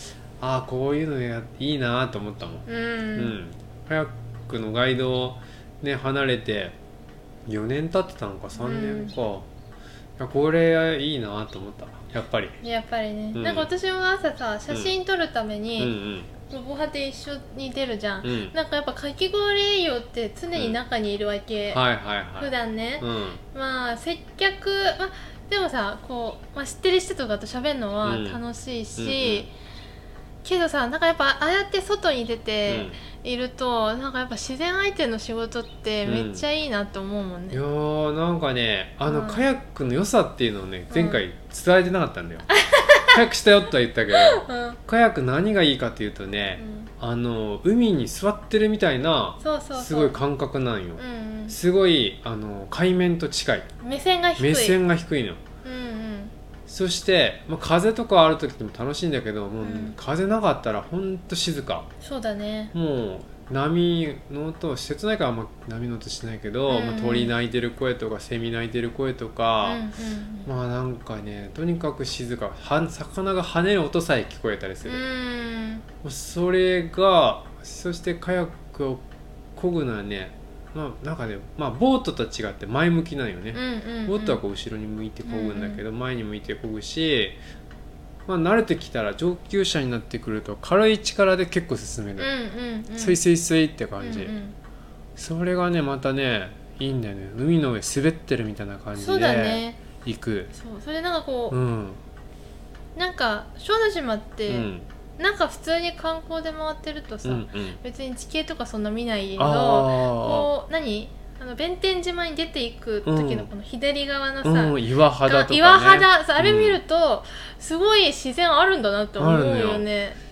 ああこういうのやいいなと思ったもん、ううんん、カヤックのガイドをね離れて4年経ってたのか3年か、いやこれいいなと思ったやっぱりやっぱりね、うんなんか私も朝さ写真撮るためうんうに、んロボハテ一緒に出るじゃん、うんなんかやっぱかき氷営業って常に中にいるわけ、はいはいはい普段ね、うんまあ接客、まあ、でもさこう、まあ、知ってる人とかと喋るのはうん楽しいし、うんうんけどさなんかやっぱああやって外に出うてんいると、なんかやっぱ自然相手の仕事ってめっちゃいいなと思うもんいね、やーなんかねあの、うんカヤックの良さっていうのをねうん前回伝えてなかったんだ よ、カヤックしたよとは言ったけどうんうんカヤック何がいいかっていうとね、あの海に座ってるみたいなそうそうそうすごい感覚なんようんすごいあの海面と近いうん、目線が低い目線が低いのうんうんそして、まあ、風とかある時でも楽しいんだけどもう、うん風なかったらほんと静かそうだねもう波の音施設内からあんま波の音しないけど、うんまあ、鳥鳴いてる声とかセミ鳴いてる声とうんか、うんまあなんかねとにかく静かは魚が跳ねる音さえ聞こえたりすうる、もんうそれがそしてカヤックを漕ぐのはねまあなんかね、まあ、ボートと違って前向きなんよね、うんボートはここう後ろに向いて漕ぐんだけど、前に向いて漕ぐし、まあ、慣れてきたら上級者になってくると軽い力で結構進めうる、んうんスイススイスイって感じ、うんうんそれがねまたねいいんだよね海の上滑ってるみたいな感じそうだでね行くそうそれなんかこう、うんなんか小豆島っうて、んなんか普通に観光で回ってるとうさ、んうん別に地形とかそんな見ないけどあこう何あの弁天島に出ていく時のうんこの左側のあさ、うん、岩肌とがか、ね、岩肌そうあれ見うるんと、すごい自然あるんだなって思うあるよのね